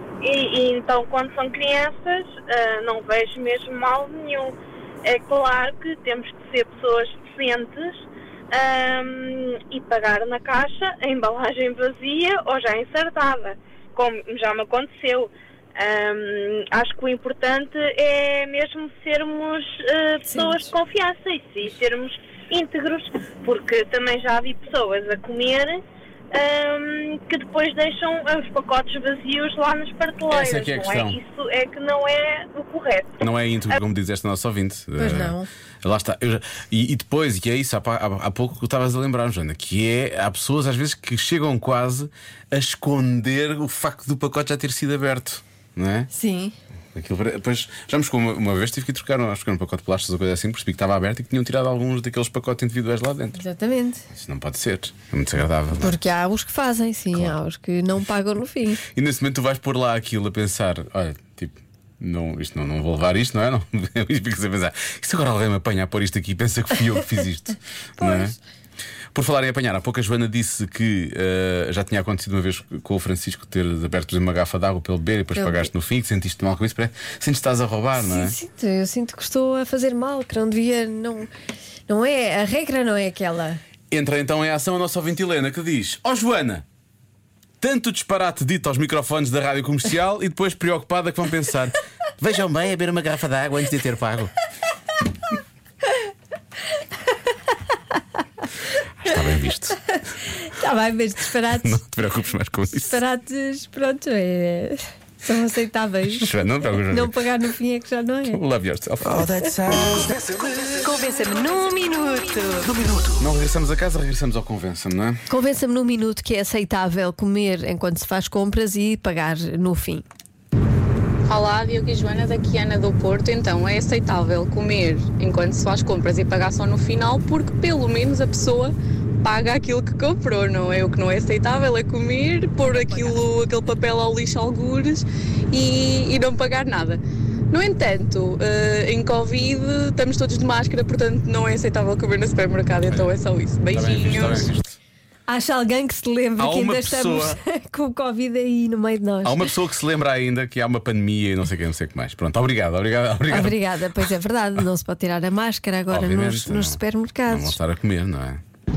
e, e então, quando são crianças, ah, não vejo mesmo mal nenhum. É claro que temos que ser pessoas decentes ahm, e pagar na caixa a embalagem vazia ou já ensartada, como já me aconteceu. Ahm, acho que o importante é mesmo sermos ah, pessoas de confiança e sim, sermos íntegros, porque também já vi pessoas a comer ahm, que depois deixam os pacotes vazios lá nas prateleiras. Essa é que é a não é? questão. Isso é que não é o correto. Não é íntegro, como diz esta nossa ouvinte. Pois Eh, não. Lá está. Eu já- e, e depois, e que é isso, há, pa- há, há pouco que estavas a lembrar, Joana, que é há pessoas às vezes que chegam quase a esconder o facto do pacote já ter sido aberto, não é? Sim. Aquilo, pare- pois, já me chegou uma, uma vez, tive que ir trocar, acho que era um pacote de plásticos ou coisa assim, percebi que estava aberto e que tinham tirado alguns daqueles pacotes individuais lá dentro. Exatamente. Isso não pode ser, é muito desagradável. não é? Porque há os que fazem, sim, há os que não pagam no fim. E nesse momento tu vais pôr lá aquilo a pensar: olha, tipo, não, isto não, não vou levar isto, não é? Não. E Ficas a pensar: e se agora alguém me apanha a pôr isto aqui e pensa que fui eu que fiz isto? não é? Por falar em apanhar, há pouco a Joana disse que eh, já tinha acontecido uma vez com o Francisco ter aberto por exemplo, uma garrafa de água pelo beber e depois Pelo pagaste no fim, que sentiste mal com isso, parece, sentes que estás a roubar, não é? Sinto- Eu sinto que estou a fazer mal, que não devia. Não, não é, a regra não é aquela. Entra então em ação a nossa ouvinte Helena que diz: Ó Joana, tanto disparate dito aos microfones da rádio comercial e depois preocupada que vão pensar: vejam bem a beber uma garrafa de água antes de ter pago. Está bem visto. Está Tá bem, mas disparates. Não te preocupes mais com isso. disparates, pronto, é, são aceitáveis. Joana, não Oh, te preocupes mais. Não pagar no fim é que já não é. Love yourself. Convença-me num minuto. Não regressamos a casa, regressamos ao convença não é? Convença-me num minuto que é aceitável comer enquanto se faz compras e pagar no fim. Olá, Diogo e Joana da Quiana do Porto. Então, é aceitável comer enquanto se faz compras e pagar só no final, porque pelo menos a pessoa paga aquilo que comprou, não é? O que não é aceitável é comer, pôr aquilo, aquele papel ao lixo algures e, e não pagar nada. No entanto, eh, em Covid estamos todos de máscara, portanto não é aceitável comer no supermercado, então é só isso. Está Tá bem Beijinhos! visto, está bem visto. Acha alguém que se lembre Há que ainda uma estamos com o Covid aí no meio de nós. Há uma pessoa que se lembra ainda que há uma pandemia e não sei o que, não sei o que mais. Pronto, obrigado, obrigado, obrigado. Obrigada, pois é verdade, não se pode tirar a máscara agora Obviamente, nos, nos não. Não vão supermercados. estar a comer, não é?